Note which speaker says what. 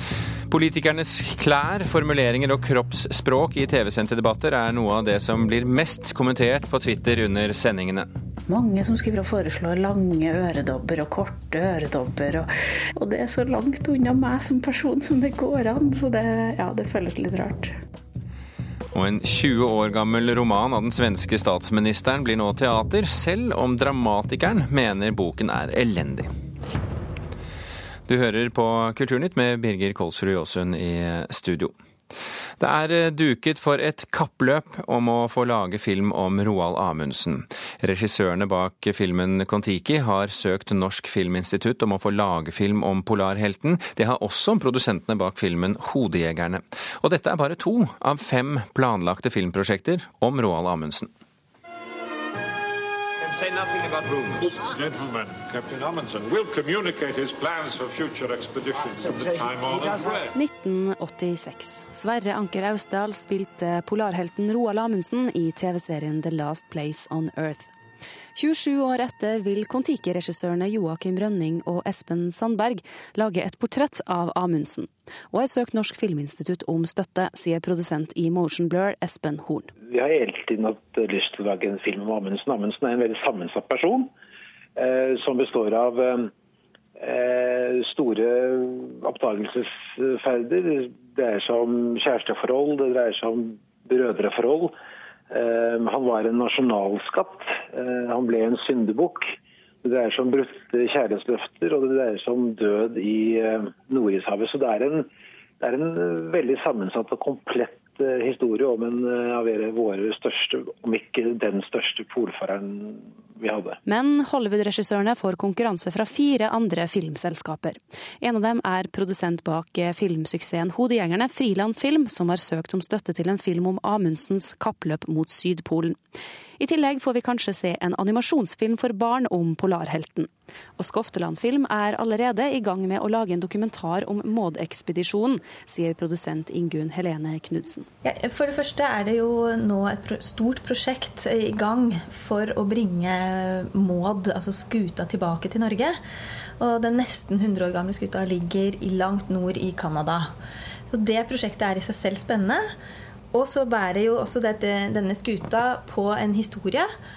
Speaker 1: Politikernes klær, formuleringer og kroppsspråk i TV-sendte debatter er noe av det som blir mest kommentert på Twitter under sendingene.
Speaker 2: Mange som skriver og foreslår lange øredobber og korte øredobber. Og, og det er så langt unna meg som person som det går an, så det, ja, det føles litt rart.
Speaker 1: Og en 20 år gammel roman av den svenske statsministeren blir nå teater, selv om dramatikeren mener boken er elendig. Du hører på Kulturnytt med Birger Kolsrud Jåsund i studio. Det er eh, duket for et kappløp om å få lage film om Roald Amundsen. Regissørene bak filmen Kon-Tiki har søkt Norsk Filminstitutt om å få lage film om polarhelten. Det har også produsentene bak filmen Hodejegerne. Og dette er bare to av fem planlagte filmprosjekter om Roald Amundsen
Speaker 3: say nothing about rumors.
Speaker 4: Gentlemen, Captain Amundsen will communicate his plans for future expeditions in the time on. way.
Speaker 5: 1986. Sverre Anker Austdal spilte polarhelten Roald Amundsen i TV-serien The Last Place on Earth. 27 år etter vil Kon-Tiki-regissørene Joakim Rønning og Espen Sandberg lage et portrett av Amundsen. Og har søkt Norsk Filminstitutt om støtte, sier produsent i Motion Blur Espen Horn.
Speaker 6: Vi har hele tiden hatt lyst til å lage en film om Amundsen. Amundsen er en veldig sammensatt person eh, som består av eh, store oppdagelsesferder. Det dreier seg om kjæresteforhold, det dreier seg om brødreforhold. Eh, han var en nasjonalskatt. Ehm, han ble en syndebukk. Det dreier seg om brutte kjærlighetsløfter, og det dreier seg om død i ehm, Nordishavet. Så det er, en, det er en veldig sammensatt og komplett Eh, historie om en eh, av våre største, om ikke den største polfareren vi hadde.
Speaker 5: Men Hollywood-regissørene får konkurranse fra fire andre filmselskaper. En av dem er produsent bak eh, filmsuksessen Hodejegerne, Friland Film, som har søkt om støtte til en film om Amundsens kappløp mot Sydpolen. I tillegg får vi kanskje se en animasjonsfilm for barn om polarhelten. Og Skofteland Film er allerede i gang med å lage en dokumentar om Maud-ekspedisjonen, sier produsent Ingunn Helene Knudsen.
Speaker 7: Ja, for det første er det jo nå et stort prosjekt i gang for å bringe Maud, altså skuta, tilbake til Norge. Og den nesten 100 år gamle skuta ligger langt nord i Canada. Så det prosjektet er i seg selv spennende. Og så bærer jo også dette, denne skuta på en historie